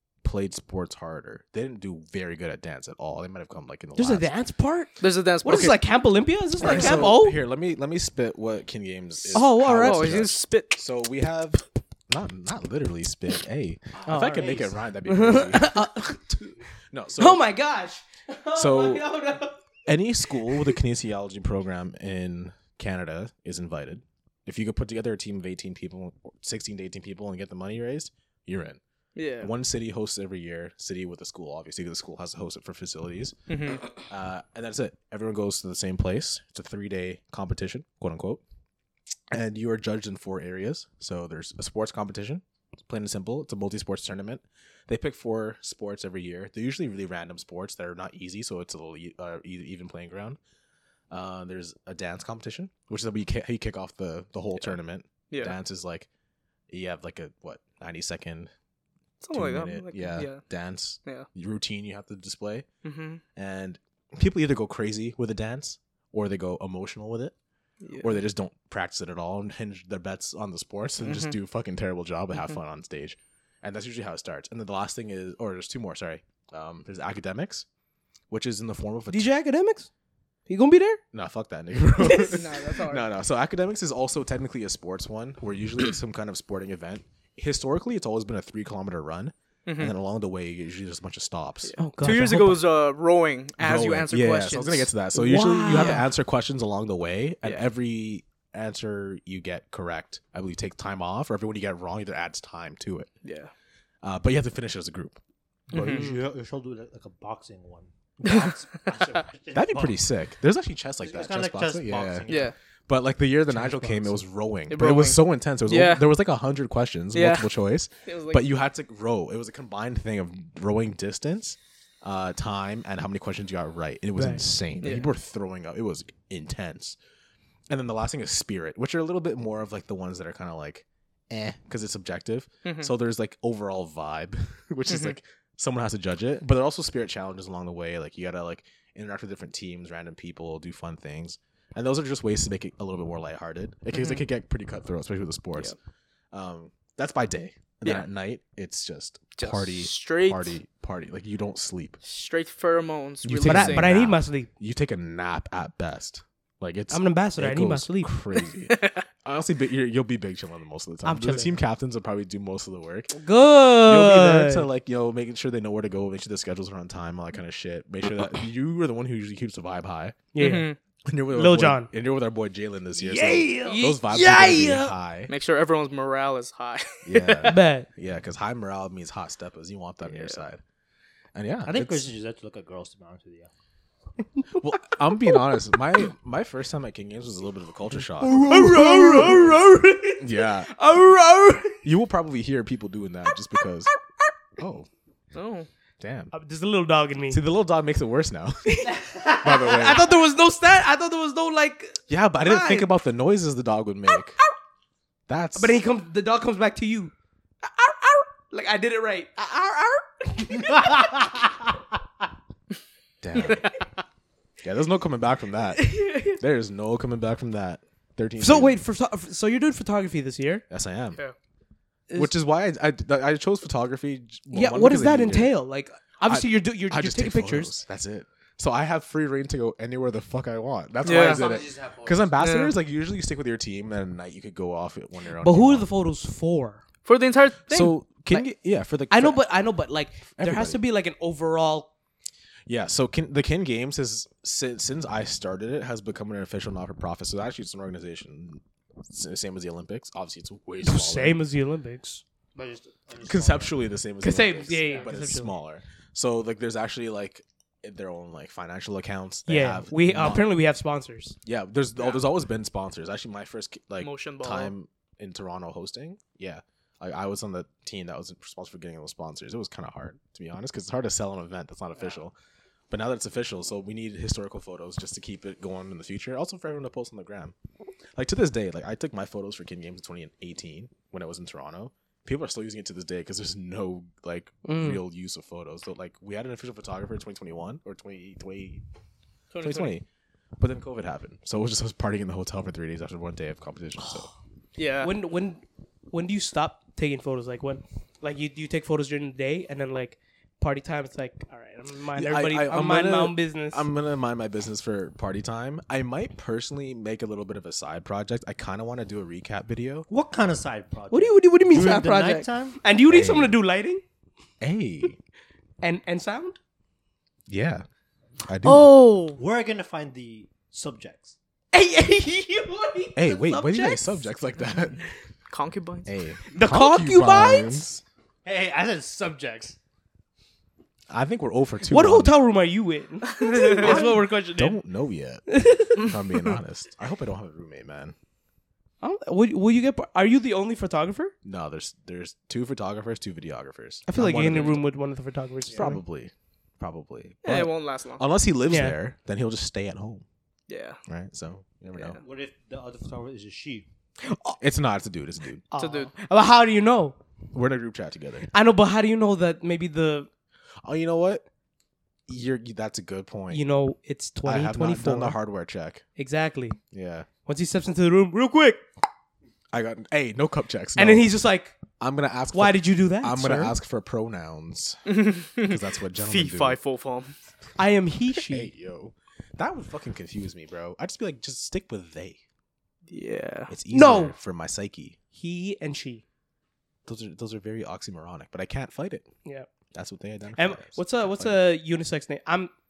played sports harder. They didn't do very good at dance at all. They might have come like in the There's a last. dance part. there's a dance. What is this okay. like Camp Olympia? Is this All right, like Camp so O? Here, let me let me spit what Kin Games is. Oh, all how right. it's Oh, he's gonna judged. spit. So we have not not literally spit. Hey, Oh, if I all can right. make it rhyme, that'd be crazy. no, so oh my gosh! Oh So- my God. any school with a kinesiology program in Canada is invited. If you could put together a team of 18 people, 16 to 18 people, and get the money raised, you're in. Yeah. One city hosts every year, city with a school, obviously, because the school has to host it for facilities. hmm Uh, and that's it. Everyone goes to the same place. It's a three day competition, quote unquote. And you are judged in four areas. So there's a sports competition, it's plain and simple. It's a multi sports tournament. They pick four sports every year. They're usually really random sports that are not easy, so it's a little e- uh, e- even playing ground. Uh, there's a dance competition, which is how you, ki- how you kick off the, the whole tournament. Yeah. Dance is like, you have like a, what, 90 second, two Something like that. minute, Oh Like, yeah, Yeah. dance Yeah. routine you have to display Mm-hmm. and people either go crazy with a dance or they go emotional with it yeah. or they just don't practice it at all and hinge their bets on the sports and just Mhm. do a fucking terrible job and have Mhm. fun on stage and that's usually how it starts and then the last thing is or there's two more sorry um there's academics which is in the form of a DJ Academics, you gonna be there? no fuck that nigga bro. Nah, that's all right. No, no. So academics is also technically a sports one, where usually it's some kind of sporting event. Historically, it's always been a three-kilometer run, Mhm. and then along the way, usually just a bunch of stops. Yeah. Oh God! Two I years hope ago was uh, rowing as you Growing. answer yeah, questions. So I was gonna get to that. So usually you have to Wow. answer questions along the way, and Yeah. every answer you get correct, I believe, takes time off, or everyone you get wrong either adds time to it. Yeah. Uh, but you have to finish it as a group. Bro, you Mhm. should, you should do like, like a boxing one. Box- That'd be pretty sick. There's actually chess like that. It's Chess kinda like chess boxing? Yeah. boxing. Yeah. But like the year that Nigel came, it was rowing. It But it rowing. was so intense. It was Yeah. there was like a hundred questions, Yeah. multiple choice. It was like, but you had to row. It was a combined thing of rowing distance, uh, time, and how many questions you got right. It was Right. insane. Like, Yeah. People were throwing up. It was intense. And then the last thing is spirit, which are a little bit more of like the ones that are kind of like, eh, because it's subjective. Mm-hmm. Mhm. So there's like overall vibe, which is Mhm. like someone has to judge it. But there are also spirit challenges along the way. Like you gotta like interact with different teams, random people, do fun things. And those are just ways to make it a little bit more lighthearted because Mm-hmm. it Mhm. could get pretty cutthroat, especially with the sports. Um, that's by day. And then Yeah. at night, it's just, just party, straight, party, party. Like you don't sleep. straight pheromones. You take- But I, Same but I need now. my sleep. You take a nap at best. Like it's. I'm an ambassador. it I need my goes sleep. Crazy. Honestly, but you're, you'll be big chilling most of the time. I'm the chilling. team captains will probably do most of the work. You'll be there Good. to like, you know, making sure they know where to go, make sure the schedules are on time, all that kind of shit. Make sure that you are the one who usually keeps the vibe high. yeah. Mhm. And you're with our Lil boy- Jon. And you're with our boy Jalen this year. Yeah. So those vibes are gonna be high. Make sure everyone's morale is high. Yeah. Bet. yeah, because high morale means hot steppers. You want that on your side. And yeah, I think it's- Christian Gisette look at girls to be honest with you. well, I'm being honest. My my first time at King James was a little bit of a culture shock. yeah, you will probably hear people doing that just because. Oh, Oh, damn! Uh, There's a little dog in me. See, the little dog makes it worse now. By the way, I thought there was no stat. I thought there was no like. yeah, but I didn't think Right. about the noises the dog would make. That's But then he comes. The dog comes back to you. Ow, ow, ow. Like I did it right. Ow, ow, ow. damn. Yeah, there's no coming back from that. There is no coming back from that. Thirteen. so seasons. wait, for so you're doing photography this year? Yes, I am. Yeah. Which is why I, I, I chose photography. j- well, yeah. one, What because does I that needed it. entail? Like obviously you're do, you're, I you're just taking take photos. pictures. That's it. So I have free reign to go anywhere the fuck I want. That's Yeah. why I did it. Because ambassadors, like usually you stick with your team, then at night you could go off it when you're on. But your who are own. the photos for? for the entire thing. so can you yeah for the I know, for- but I know, but like there has Everybody. to be like an overall. yeah so kin, the kin games has since, since i started it has become an official not-for-profit so actually it's an organization S- same as the olympics obviously it's way smaller as the Olympics. conceptually the same as the Same, Olympics, yeah, yeah, but it's conceptually. smaller so like there's actually like their own like financial accounts they Yeah, have we uh, non- apparently we have sponsors. Yeah, there's there's always been sponsors. Actually, my first like Motion ball. time in Toronto hosting, yeah, like I was on the team that was responsible for getting those sponsors. It was kind of hard to be honest because it's hard to sell an event that's not official. But now that it's official, so we need historical photos just to keep it going in the future. Also for everyone to post on the gram. Like to this day, like I took my photos for Kin Games in 2018 when I was in Toronto. People are still using it to this day because there's no like Mm. real use of photos. So like we had an official photographer in 2021 or 2020. 2020. But then COVID happened. So it was just us partying in the hotel for three days after one day of competition. So Yeah. When when when do you stop taking photos? Like when, like you you take photos during the day and then like party time. It's like all right, I'm gonna mind Yeah, I- everybody. I, I- am I'm mind my gonna- own business. I'm going to mind my business for party time. I might personally make a little bit of a side project. I kind of want to do a recap video. What kind of side project? what do you what do you, what do you mean During side the project? nighttime? And do you need someone to do lighting Hey. and and sound? yeah. I do. Oh, Where are you gonna find the subjects? hey, hey, you- what do you- Hey, the wait, why do you say subjects? subjects like that? concubines. hey. The concubines? Hey, I said subjects. I think we're over 2. What on- hotel room are you in? That's what we're questioning. Don't know yet. if I'm being honest. I hope I don't have a roommate, man. I don't- Will, will you get? par- Are you the only photographer? No, there's there's two photographers, two videographers. I feel I'm like one you're in of a the- room with one of the photographers. or something. Probably. Probably. Yeah, But- it won't last long. Unless he lives Yeah. there, then he'll just stay at home, yeah. right? So you never know. What if the other photographer is a she? It's not. It's a dude. It's a dude. It's a dude. But how do you know? We're in a group chat together. I know, but how do you know that maybe the Oh, you know what? You're. That's a good point. you know it's I twenty have twenty not done the four hardware check. exactly? Yeah, Once he steps into the room, real quick, I got. Hey, no cup checks. and no. then he's just like, I'm gonna ask. "Why for, did you do that?" I'm gonna sir? ask for pronouns because that's what gentlemen Fee do. fi full form. I am he, she. Hey, yo, that would fucking confuse me, bro. I'd just be like, just stick with they. Yeah. It's easier No. for my psyche. He and she. Those are those are very oxymoronic, but I can't fight it. Yeah. That's what they identify. Am, as. what's a what's a unisex name? I'm